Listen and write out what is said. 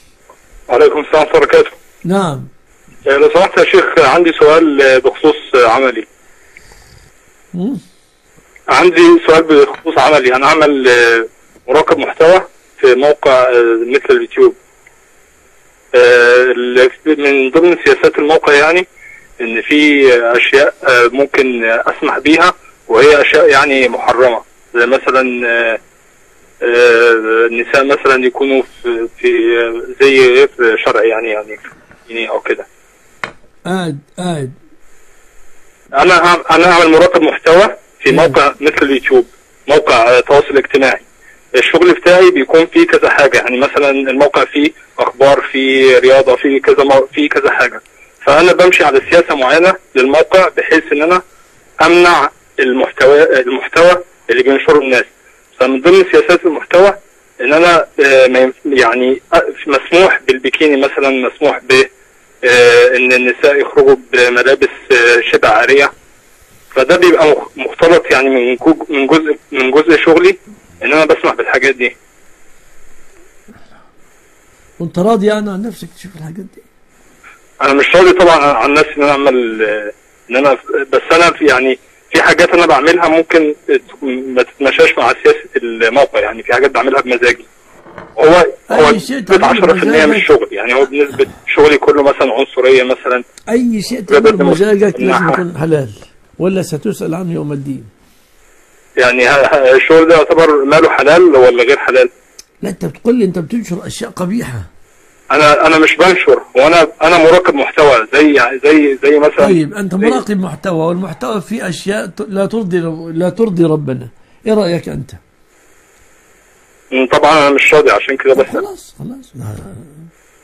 وعليكم السلام ورحمة الله وبركاته. نعم. آه، لو سمحت يا شيخ عندي سؤال آه، بخصوص آه، عملي. مم. عندي سؤال بخصوص عملي. أنا أعمل آه، مراقب محتوى في موقع آه، مثل اليوتيوب. آه، ال- من ضمن سياسات الموقع يعني إن في آه، أشياء آه، ممكن آه، أسمح بيها وهي أشياء يعني محرمة. زي مثلا آه، آه، النساء مثلا يكونوا في, في آه، زي غير شرعي يعني يعني يعني أو كده قاعد قاعد أنا أع- أنا أعمل مراقب محتوى في. موقع مثل اليوتيوب موقع آه، تواصل اجتماعي الشغل بتاعي بيكون فيه كذا حاجة يعني مثلا الموقع فيه أخبار فيه رياضة فيه كذا. فيه كذا حاجة فأنا بمشي على سياسة معينة للموقع بحيث إن أنا أمنع المحتوى المحتوى اللي بينشره الناس فمن ضمن سياسات المحتوى إن أنا آه، يعني مسموح بالبيكيني مثلا مسموح ب آه، إن النساء يخرجوا بملابس آه، شبه عاريه فده بيبقى مخ- مختلط يعني من من جزء من جزء شغلي إن أنا بسمح بالحاجات دي. وأنت راضي يعني عن نفسك تشوف الحاجات دي؟ أنا مش راضي طبعا عن نفسي إن أنا أعمل إن أنا بس أنا في يعني في حاجات أنا بعملها ممكن ما تتماشاش مع سياسة الموقع يعني في حاجات بعملها بمزاجي. هو هو تعمله 10% من بمزاجك. الشغل يعني هو بنسبة شغلي كله مثلا عنصرية مثلا. أي شيء تعمله بمزاجك. لازم يكون حلال ولا ستسأل عنه يوم الدين. يعني الشغل ده يعتبر ماله حلال ولا غير حلال؟ لا أنت بتقول لي أنت بتنشر أشياء قبيحة. أنا أنا مش بنشر وأنا أنا مراقب محتوى زي زي زي مثلا طيب أنت مراقب محتوى والمحتوى فيه أشياء لا ترضي لا ترضي ربنا. إيه رأيك أنت؟ طبعا أنا مش راضي عشان كده بس خلاص خلاص. لا-